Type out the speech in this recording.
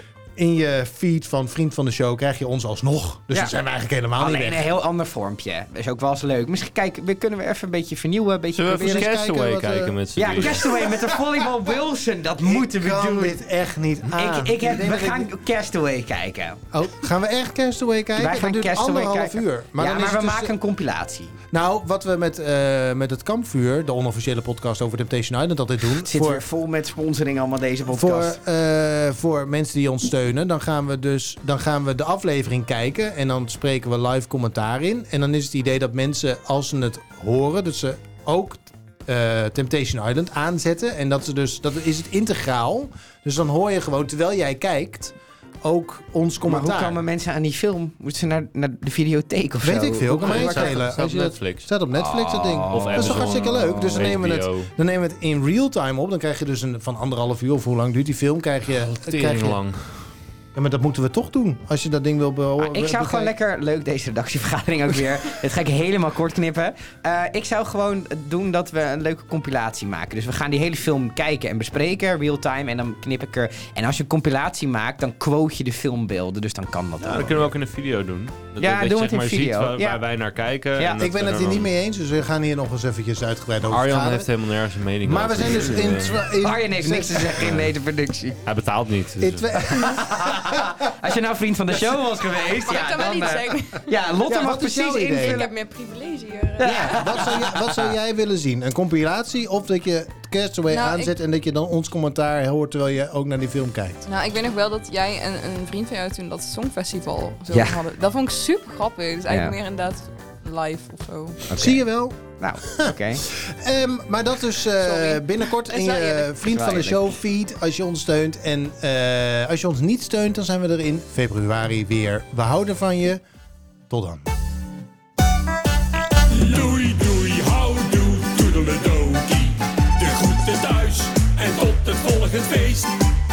in je feed van Vriend van de Show krijg je ons alsnog. Dus Ja. dan zijn we eigenlijk helemaal Alleen eh, niet een weg. heel ander vormpje. Dat is ook wel eens leuk. Misschien kijk, we kunnen we even een beetje vernieuwen. Een beetje Zullen we proberen- even eens Castaway kijken kijken, wat, eh, met z'n Ja, drieën? Castaway met de volleybal Wilson. Dat moeten we kan doen. dit echt niet aan. Ik, ik heb, denk we dat ik- gaan Castaway kijken. Oh, gaan we echt Castaway kijken? Wij gaan dat duurt Castaway anderhalf kijken. uur. Maar ja, dan maar is we het dus- maken een compilatie. Nou, wat we met, eh, met het kampvuur, de onofficiële podcast over Temptation Island, altijd doen. Het zit weer vol met sponsoring allemaal deze Voor, podcast. eh, voor mensen die ons steunen, dan gaan we dus dan gaan we de aflevering kijken en dan spreken we live commentaar in. En dan is het idee dat mensen, als ze het horen, dat ze ook eh, Temptation Island aanzetten. En dat ze dus, dat is het integraal. Dus dan hoor je gewoon, terwijl jij kijkt, ook ons maar hoe commentaar. komen mensen aan die film? Moeten ze naar, naar de videotheek of zo? Weet ik veel, Hoe- kan mij het niet staat- schelen. het staat Als je op dat- Netflix. Staat op Netflix, dat ding. Of dat is toch Ah, Amazon. hartstikke leuk. Dus dan nemen we het HBO. dan nemen we het in real time op. Dan krijg je dus een, van anderhalf uur of hoe lang duurt die film, krijg je, krijg Tering je lang. Ja, maar dat moeten we toch doen. Als je dat ding wil Maar behouden. Ah, ik zou gewoon lekker, leuk deze redactievergadering ook weer. Dit ga ik helemaal kort knippen. Eh, ik zou gewoon doen dat we een leuke compilatie maken. Dus we gaan die hele film kijken en bespreken, real time. En dan knip ik er. En als je een compilatie maakt, dan quote je de filmbeelden. Dus dat kan dat dat ook. kunnen we ook in een video doen. Dat, Ja, doen dat je we zeg het in maar video. ziet waar, Ja. waar wij naar kijken. Ja. en dat Ik ben we het er hier niet dan- mee eens, dus we gaan hier nog eens eventjes uitgebreid over Arjan vergaderen. heeft helemaal nergens een mening Maar we over. eh, zijn dus in... twa- in Arjen heeft niks te zeggen in deze productie. Hij betaalt niet. dus- in twee- Als je nou vriend van de show was geweest. Mag ik Ja, dat wel dan, niet eh, zeggen? ja Lotte Ja, mag wat is precies jouw idee? Ik invullen. heb meer privilege hier. Ja, wat, zou jij, wat zou jij willen zien? Een compilatie of dat je Castaway Nou, aanzet en dat je dan ons commentaar hoort terwijl je ook naar die film kijkt? Nou, ik weet nog wel dat jij en een vriend van jou toen dat Songfestival zo Ja. hadden. Dat vond ik super grappig. Dus eigenlijk Ja. meer inderdaad live of zo. Zie je wel? Nou, oké. Ehm, maar dat dus eh, Sorry. binnenkort Dat is in wel je eerlijk. Vriend Dat is van de wel Show feed als je ons steunt. En eh, als je ons niet steunt, dan zijn we er in februari weer. We houden van je. Tot dan. Doei, doei, houdoe, toedeledokie. De groeten thuis en tot het volgende feest.